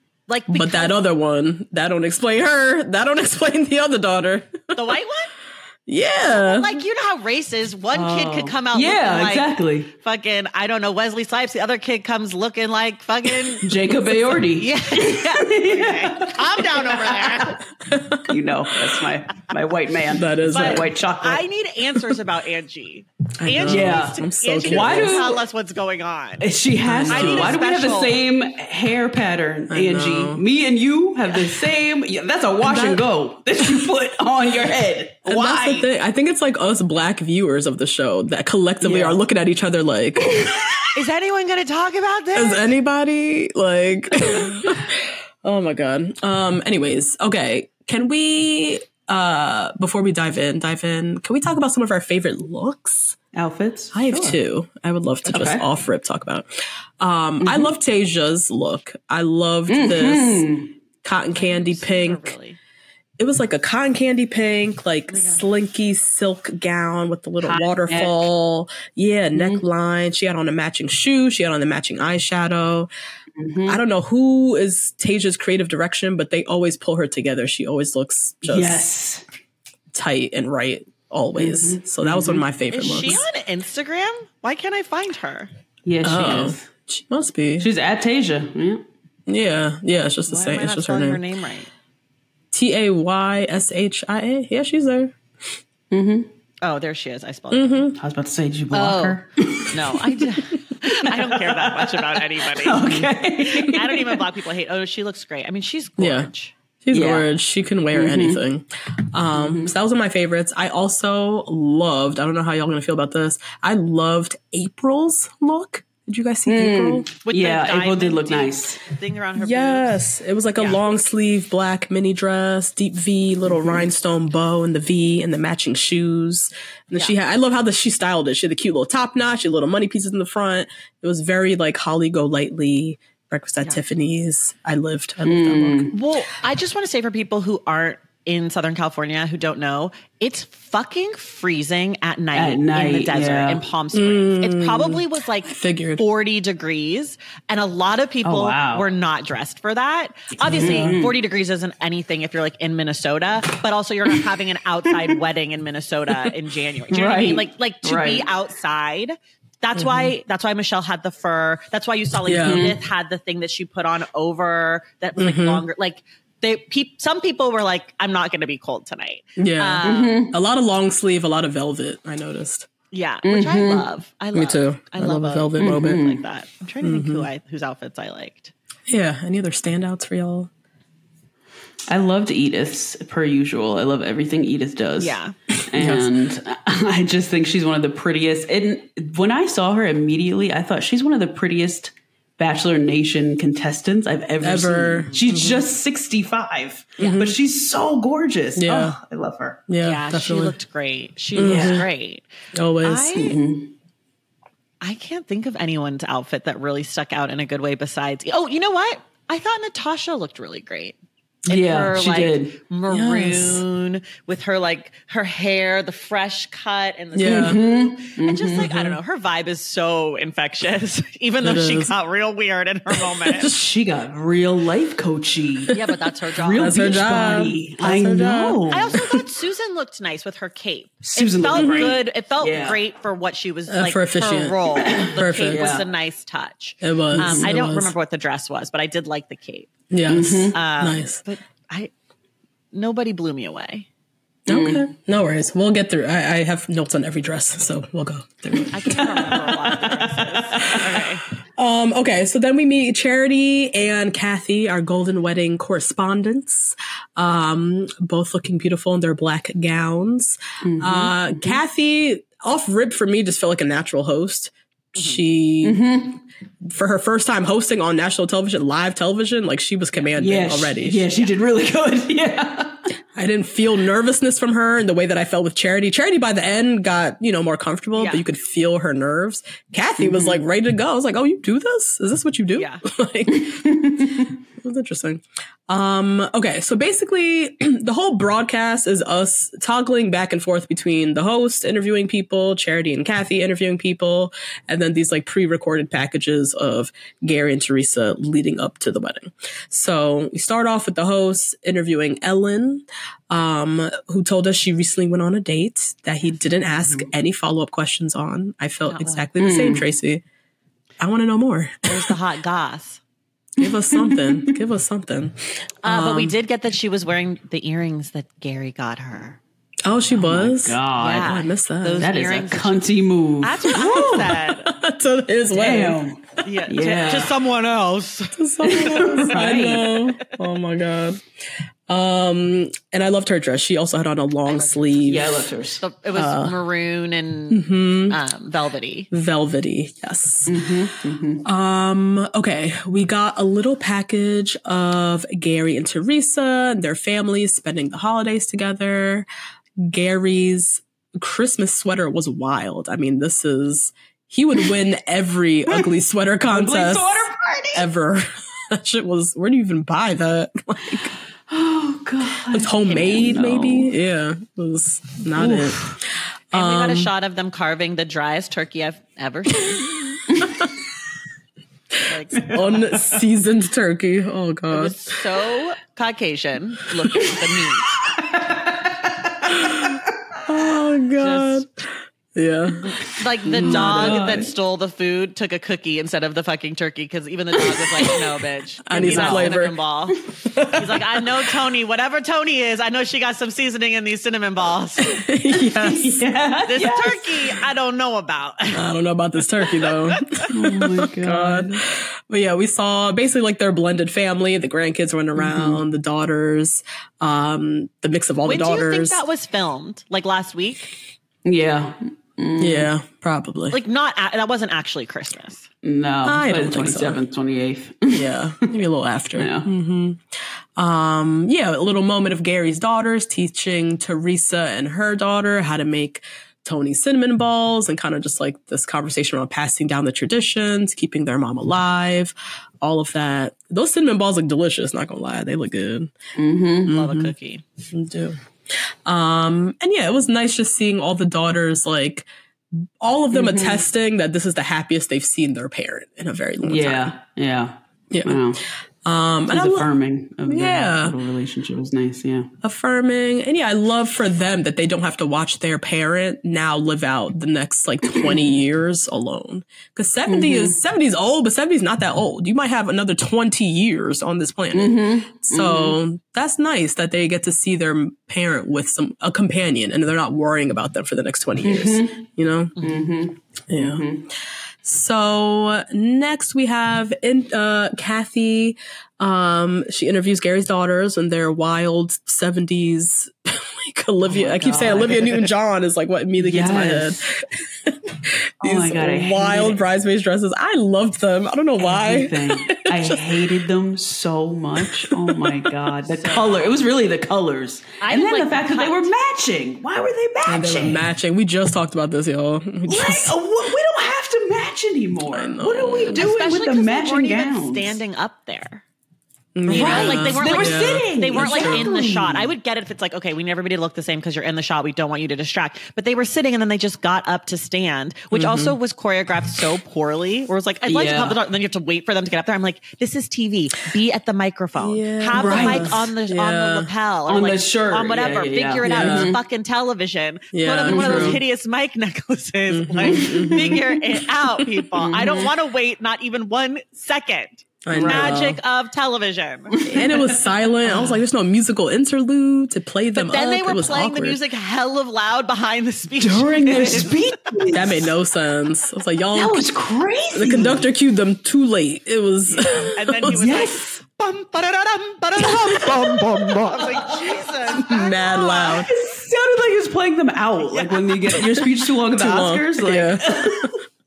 Like, But that other one, that don't explain her. That don't explain the other daughter. the white one, yeah. like you know how race is. One kid Oh. could come out, yeah, looking like exactly. Fucking, I don't know Wesley Snipes. The other kid comes looking like fucking. Jacob Aorti. Yeah, yeah. Okay. I'm down over there. You know, that's my my white man. That is my it. white chocolate. I need answers about Angie. Angie Yeah. needs to, I'm so curious. Angie needs to Why do- tell us what's going on. She has need to. a Why do we have the special- same hair pattern, know. Angie? Me and you have the same. yeah, That's a wash and go that you put on your head. And Why? That's the thing. I think it's like us black viewers of the show that collectively Yeah. are looking at each other like, is Is anyone going to talk about this? anybody like, oh my God. Um, anyways, okay. Can we, uh, before we dive in, dive in, can we talk about some of our favorite looks? Outfits. I have two. I would love to just Okay. off rip talk about. Um, I love Tasia's look. I loved this cotton candy pink. Really. It was like a cotton candy Oh pink, like slinky silk gown with the little waterfall. Yeah, Mm-hmm. neckline. She had on a matching shoe. She had on the matching eyeshadow. Mm-hmm. I don't know who is Tasia's creative direction, but they always pull her together. She always looks just Yes. tight and right. Always. So that was one of my favorite Mm-hmm. Is looks. she on Instagram? Why can't I find her? Yes, Oh. she is. She must be. She's at Tasia. Yeah. Yeah, yeah, it's just the Why am same. I It's not just her spelling her name. name right? T A Y S H I A. Yeah, she's there. Oh, there she is. I spelled I was about to say, did you Oh. block her? it. No, I, d- I don't care that much about anybody. Okay. I don't even block people I hate. Oh, she looks great. I mean, she's Yeah. gorge. She's Yeah. gorgeous. She can wear anything. Um, So that was one of my favorites. I also loved. I don't know how y'all gonna feel about this. I loved April's look. Did you guys see April? With the Yeah, April did diamond look deep nice. Thing around her. boobs. Yes, it was like a long sleeve black mini dress, deep V, little rhinestone bow, and the V, and the matching shoes. And then she had. I love how the, she styled it. She had the cute little top knot. She had little money pieces in the front. It was very like Holly Golightly. Breakfast at Tiffany's. I lived. I lived that look. Well, I just want to say for people who aren't in Southern California who don't know, it's fucking freezing at night, At night, in the desert yeah. Mm. in Palm Springs. It probably was like Figured. 40 degrees, and a lot of people Oh, wow. Mm. were not dressed for that. Obviously, 40 degrees isn't anything if you're like in Minnesota, but also you're not having an outside wedding in Minnesota in January. Do you know what I mean? Right. Like like to be Right. outside. That's why that's why Michelle had the fur. That's why you saw like Mm-hmm. Yeah. Mm-hmm. Edith had the thing that she put on over that was like longer. Like they pe- some people were like, I'm not gonna be cold tonight. Yeah. Um, A lot of long sleeve, a lot of velvet, I noticed. Yeah, which I love. I love. Mm-hmm. Me too. I, I love, love a velvet Mm-hmm. moment moment. like that. I'm trying to think who I whose outfits I liked. Yeah. Any other standouts for y'all? I loved Edith's per usual. I love everything Edith does. Yeah. And I just think she's one of the prettiest. And when I saw her immediately, I thought she's one of the prettiest Bachelor Nation contestants I've ever, Ever. Mm-hmm. seen. She's just 65, but she's so gorgeous. Yeah. Oh, I love her. Yeah, Yeah, she definitely. Mm-hmm. looked great. She looks great. Always. I, I can't think of anyone's outfit that really stuck out in a good way besides. Oh, you know what? I thought Natasha looked really great. yeah, her she like did. maroon with her like her hair, the fresh cut and the yeah. and just like I don't know, her vibe is so infectious, even though she got real weird in her moment. She got real life coachy. yeah, but that's her job. Real her beach job. body. That's I her job. know. I also thought Susan looked nice with her cape. Susan it felt looked great. good. It felt Yeah. great for what she was like for for her efficient. role. The Perfect. cape was Yeah. a nice touch. It was. Um, I It don't was. remember what the dress was, but I did like the cape. Yes. nice. But I nobody blew me away. Okay. Mm. No worries. We'll get through. I, I have notes on every dress, so we'll go through. it. I can't remember a lot of the dresses. Okay. Um, okay. So then we meet Charity and Kathy, our golden wedding correspondents. Um, both looking beautiful in their black Mm-hmm, gowns. Uh, Kathy, off rip for me, just felt like a natural host. Mm-hmm. She for her first time hosting on national television, live television, like she was commanding Yeah, she- already. yeah, she did really good. Yeah. I didn't feel nervousness from her in the way that I felt with Charity. Charity by the end got, you know, more comfortable, Yeah. Mm-hmm. but you could feel her nerves. Kathy was like ready to go. I was like, oh, you do this? Is this what you do? Yeah. like, it was interesting. Um, okay. So basically, the whole broadcast is us toggling back and forth between the host interviewing people, Charity and Kathy interviewing people, and then these like pre recorded packages of Gary and Teresa leading up to the wedding. So we start off with the host interviewing Ellen, um, who told us she recently went on a date that he didn't ask any follow up questions on. I felt exactly the same, Tracy. I want to know more. There's the hot goss. Give us something. Give us something. Uh, but we did get that she was wearing the earrings that Gary got her. Oh, she was. God. Yeah. Oh, I missed that. Those That is a earrings. cunty move. That's what I said. to his way. Damn. Yeah, Yeah. someone else. To someone else. I know. Oh my god. Um, and I loved her dress. She also had on a long sleeve. Yeah, I loved hers. So It was maroon and um, velvety. velvety. Yes. Um, okay. We got a little package of Gary and Teresa and their families spending the holidays together. Gary's Christmas sweater was wild. I mean, this is, he would win every ugly sweater contest ever. that shit was, where do you even buy that? Like, Oh God. it was homemade, know. maybe? Yeah. It was not it. And we got a shot of them carving the driest turkey I've ever seen. like, it Unseasoned turkey. Oh, God. was so Caucasian looking, the meat. Oh god. yeah. Like the dog that stole the food took a cookie instead of the fucking turkey because even the dog was like, no, bitch. I give need me some that flavor." Cinnamon ball. He's like, I know Tony, whatever Tony is, I know she got some seasoning in these cinnamon balls. This yes. Yeah. turkey, I don't know about. I don't know about this turkey though. Oh my God. God. But yeah, we saw basically like their blended family. The grandkids running Mm-hmm. around, the daughters, um, the mix of all When the do you daughters. think that was filmed? Like last week? Yeah. yeah, probably. Like not a- that wasn't actually Christmas. No. I but don't think so. 27th, 28th. yeah, maybe a little after. Yeah. Um, yeah, a little moment of Gary's daughters teaching Teresa and her daughter how to make Tony cinnamon balls and kind of just like this conversation around passing down the traditions, keeping their mom alive, all of that. Those cinnamon balls look delicious, not gonna lie. They look good. Love Mm-hmm. a cookie. They do. Um, and yeah, it was nice just seeing all the daughters like all of them attesting that this is the happiest they've seen their parent in a very long time. Yeah. Yeah. Yeah. Wow. Um, and It I was lo- affirming of Yeah. their little relationship. It was nice. Yeah. affirming. And yeah, I love for them that they don't have to watch their parent now live out the next like 20 years alone. Cause 70 is 70 is old, but 70 is not that old. You might have another 20 years on this planet. Mm-hmm. So that's nice that they get to see their m- parent with some a companion and they're not worrying about them for the next 20 years, you know? Mm-hmm. Yeah. Mm-hmm. So next we have in, uh, Kathy. Um, she interviews Gary's daughters and their wild seventies. like Oh Olivia, I keep saying Olivia Newton John is like what immediately gets in my head. Yes. Oh my God, I hated wild it. bridesmaids dresses. I loved them. I don't know why. Everything. I hated them so much. Oh my god, the color. It was really the colors, I and didn't then the like fact the that they cut. were matching. Why were they And they matching? were matching. We just talked about this, y'all. We Like, just- uh, what- we don't have to match anymore. know. What are we doing with Especially the 'cause they matching weren't gowns? even standing up there. Yeah. Right, like they weren't They like were sitting. They weren't like in the Exactly. shot. I would get it if it's like, okay, we need everybody to look the same because you're in the shot. We don't want you to distract. But they were sitting and then they just got up to stand, which also was choreographed so poorly. Where it was like, I'd like to Mm-hmm. Yeah. pop the dog, and then you have to wait for them to get up there. I'm like, this is TV. Be at the microphone. Yeah. Have Right. the mic on the on Yeah. the lapel or On the like, shirt. on Yeah, whatever. yeah, yeah. Figure it out. It's fucking television. Yeah, Put them in one of true. those hideous mic necklaces. Mm-hmm. Like, figure it out, people. I don't want to wait not even one second. I know. Magic of television. and it was silent. I was like, there's no musical interlude to play them But then up. they It were was playing the awkward. music hell of loud behind the speech. during their speech. That made no sense. I was like, y'all, That was the crazy. conductor cued them too late. It was. and then he was Yes. like, bum, ba-da-dum, ba-da-dum, bum, bum, bum. I was like, Jesus. back mad off. loud. It sounded like he was playing them out. Like when you get your speech too long at the Too long. Oscars. Like, yeah. God.